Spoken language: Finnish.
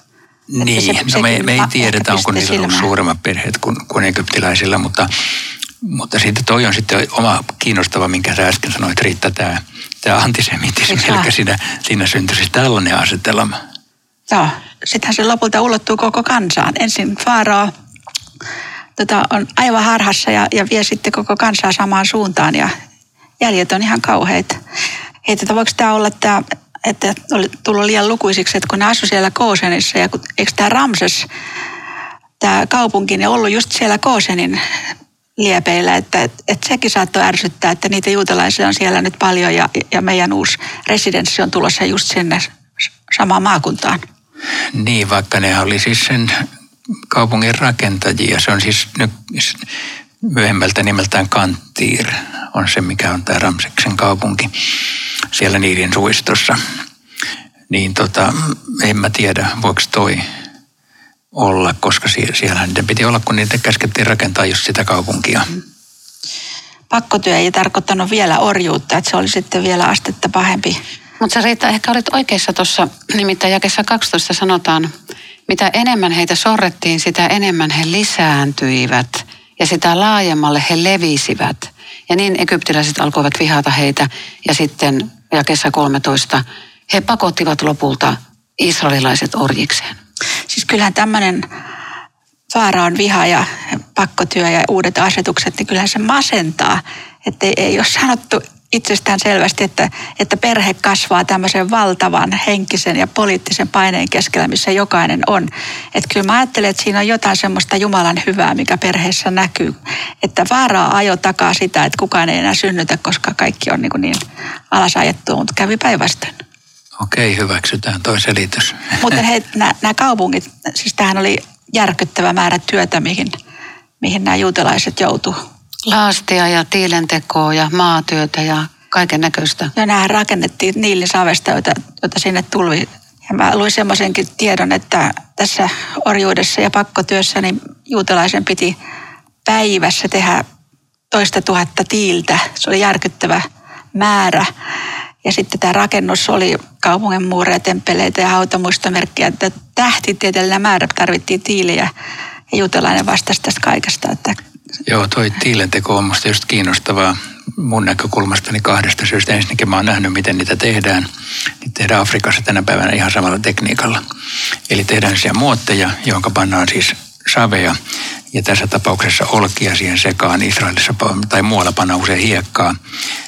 Niin, se, no me, me ei tiedetä, onko niillä ollut suuremmat perheet kuin, kuin egyptiläisillä, mutta, mutta sitten toi on sitten oma kiinnostava, minkä sä äsken sanoit, Riitta, tämä, tämä antisemitismi, eli siinä, siinä syntyi siis tällainen asetelma. Joo, sittenhän se lopulta ulottuu koko kansaan. Ensin Faaraa tota, on aivan harhassa ja, ja vie sitten koko kansaa samaan suuntaan ja jäljet on ihan kauheita. Hei, että voiko tämä olla tämä, että oli tullut liian lukuisiksi, että kun ne asuivat siellä Koosenissa ja kun, eikö tämä Ramses, tämä kaupunki, ne ollut just siellä Koosenin liepeillä, että, että, että sekin saattoi ärsyttää, että niitä juutalaisia on siellä nyt paljon ja, ja meidän uusi residenssi on tulossa just sinne samaan maakuntaan. Niin, vaikka ne oli siis sen kaupungin rakentajia. Se on siis nyt myöhemmältä nimeltään Kantiir, on se mikä on tämä Ramseksen kaupunki siellä niiden suistossa. Niin tota, en mä tiedä, voiko toi olla, koska siellä niiden piti olla, kun niitä käskettiin rakentaa just sitä kaupunkia. Pakkotyö ei tarkoittanut vielä orjuutta, että se oli sitten vielä astetta pahempi. Mutta sä Riitta ehkä olit oikeassa tuossa, nimittäin jakessa 12 sanotaan, mitä enemmän heitä sorrettiin, sitä enemmän he lisääntyivät ja sitä laajemmalle he levisivät. Ja niin egyptiläiset alkoivat vihata heitä ja sitten jakessa 13 he pakottivat lopulta israelilaiset orjikseen. Siis kyllähän tämmöinen Faaraan viha ja pakkotyö ja uudet asetukset, niin kyllähän se masentaa. Että ei, ei ole sanottu itsestään selvästi, että, että perhe kasvaa tämmöisen valtavan henkisen ja poliittisen paineen keskellä, missä jokainen on. Että kyllä mä ajattelen, että siinä on jotain semmoista Jumalan hyvää, mikä perheessä näkyy. Että vaaraa ajo takaa sitä, että kukaan ei enää synnytä, koska kaikki on niin, niin alas ajettua, mutta kävi päinvastoin. Okei, hyväksytään toi selitys. Mutta hei, nämä kaupungit, siis tämähän oli järkyttävä määrä työtä, mihin, mihin nämä juutalaiset joutuivat Laastia ja tiilentekoa ja maatyötä ja kaiken näköistä. Ja nämä rakennettiin niillisavesta, joita, joita sinne tuli. Ja mä luin semmoisenkin tiedon, että tässä orjuudessa ja pakkotyössä niin juutalaisen piti päivässä tehdä toista tuhatta tiiltä. Se oli järkyttävä määrä. Ja sitten tämä rakennus oli kaupungin muureja, temppeleitä ja hautamuistomerkkiä, että tähtitieteellinen määrä tarvittiin tiiliä. Ja juutalainen vastasi tästä kaikesta, että Joo, toi tiilenteko on musta just kiinnostavaa mun näkökulmastani kahdesta syystä. Ensinnäkin mä oon nähnyt, miten niitä tehdään. Niitä tehdään Afrikassa tänä päivänä ihan samalla tekniikalla. Eli tehdään siellä muotteja, jonka pannaan siis saveja. Ja tässä tapauksessa olkia siihen sekaan Israelissa tai muualla pannaan usein hiekkaa